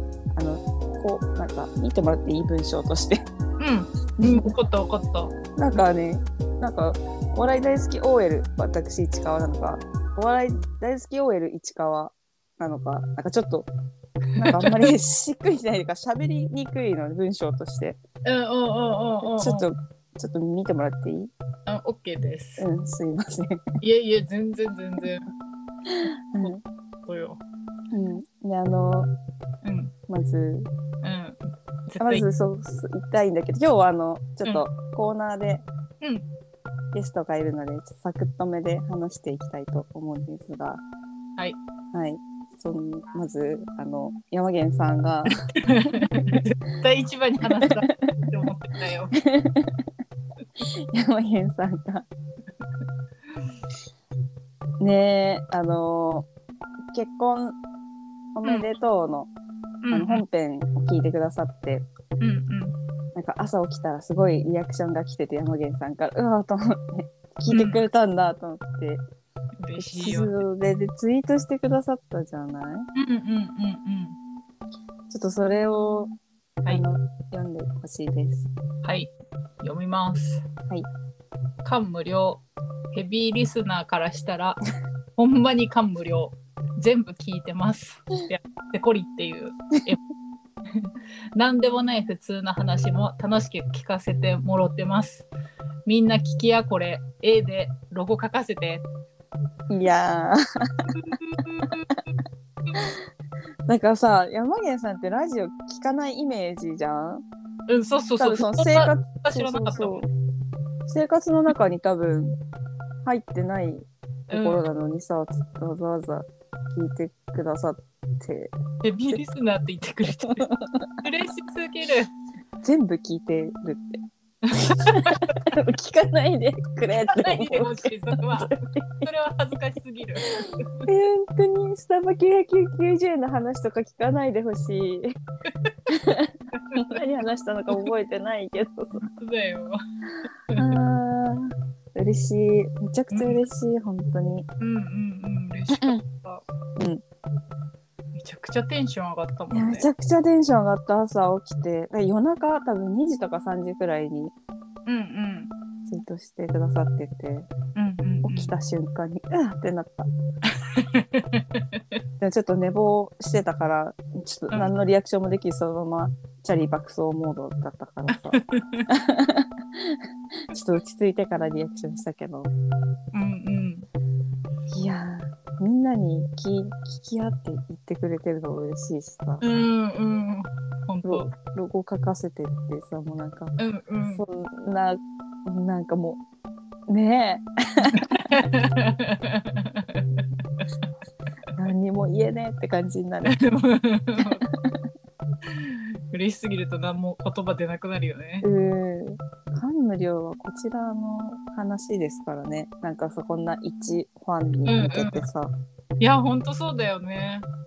あの、こう、なんか、見てもらっていい文章として。うん、うん、怒った怒った。なんかね、なんか、お笑い大好き OL、私、市川なのか、お笑い大好き OL、市川なのか、なんかちょっと、なんかあんま りしっくりしないというか、喋りにくいの、文章として。うんうんうんうんうん。ちょっと、ちょっと見てもらっていいあ、オッケーです。うん、すいません。いえいえ、全然全然。うそうよ。ん。うん、で、あの、うんまず、うん。絶ま対。ずそう、そう言いたいんだけど、今日はあの、ちょっとコーナーで、うんゲストがいるので、ちょっとサクッとめで話していきたいと思うんですが、はい。はい。そのまず、あの、山源さんが、絶対一番に話したって思ってた よ。 山源さん が、ねえ、あの、結婚おめでとうの,、うんうあんの本編を聞いてくださって、うんうん。なんか朝起きたらすごいリアクションが来てて、山源さんから、うわーと思って、聞いてくれたんだと思って、嬉しいよ。うんそうででツイートしてくださったじゃないうんうんちょっとそれを、うん。あはいの読んでほしいです。はい。読みます。はい。感無量。ヘビーリスナーからしたら、 ほんまに感無量。全部聞いてます。で、でこりっていう。え なんでもない普通な話も楽しく聞かせてもろってます。みんな聞きやこれ、絵でロゴ書か せて。いやー なんかさ山源さんってラジオ聞かないイメージじゃんうん、そうそう多そう。分そのん生な活知らなかったそもうんそうそう生活の中に多分入ってないところなのにさ、わざわざ聞いてくださってヘビーリスナーって言ってくれ てる。嬉しすぎる。全部聞いてるって聞かないでくれっないてで思うほしい、それは。それは恥ずかしすぎる。え本当にスタバ990円の話とか聞かないでほしい何話したのか覚えてないけどそうだよ。あー嬉しいめちゃくちゃ嬉しい本当にうんうんうん、嬉しかった。うん。めちゃくちゃテンション上がったいやもんめねち。ゃくちゃテンション上がった朝起きて夜中多分2時とか3時くらいにうんうん。ツイートしてくださっててうんうんうん、起きた瞬間にうわってな ったでもちょっと寝坊してたからちょっと何のリアクションもできずそのままチャリ爆走モードだったから さちょっと落ち着いてからリアクションしたけどうんいやーみんなに聞き聞き合って言ってくれてるのも嬉しいしさうん。うんうん。本当。ロゴ書かせてってさもうなんか、うんうん。そんななんかもうねえ何にも言えねえって感じになる嬉しすぎると何も言葉出なくなるよねう。ん感無量はこちらの話ですからねなんかそこんな一ファンに向けてさ、いや、本当そうだよね。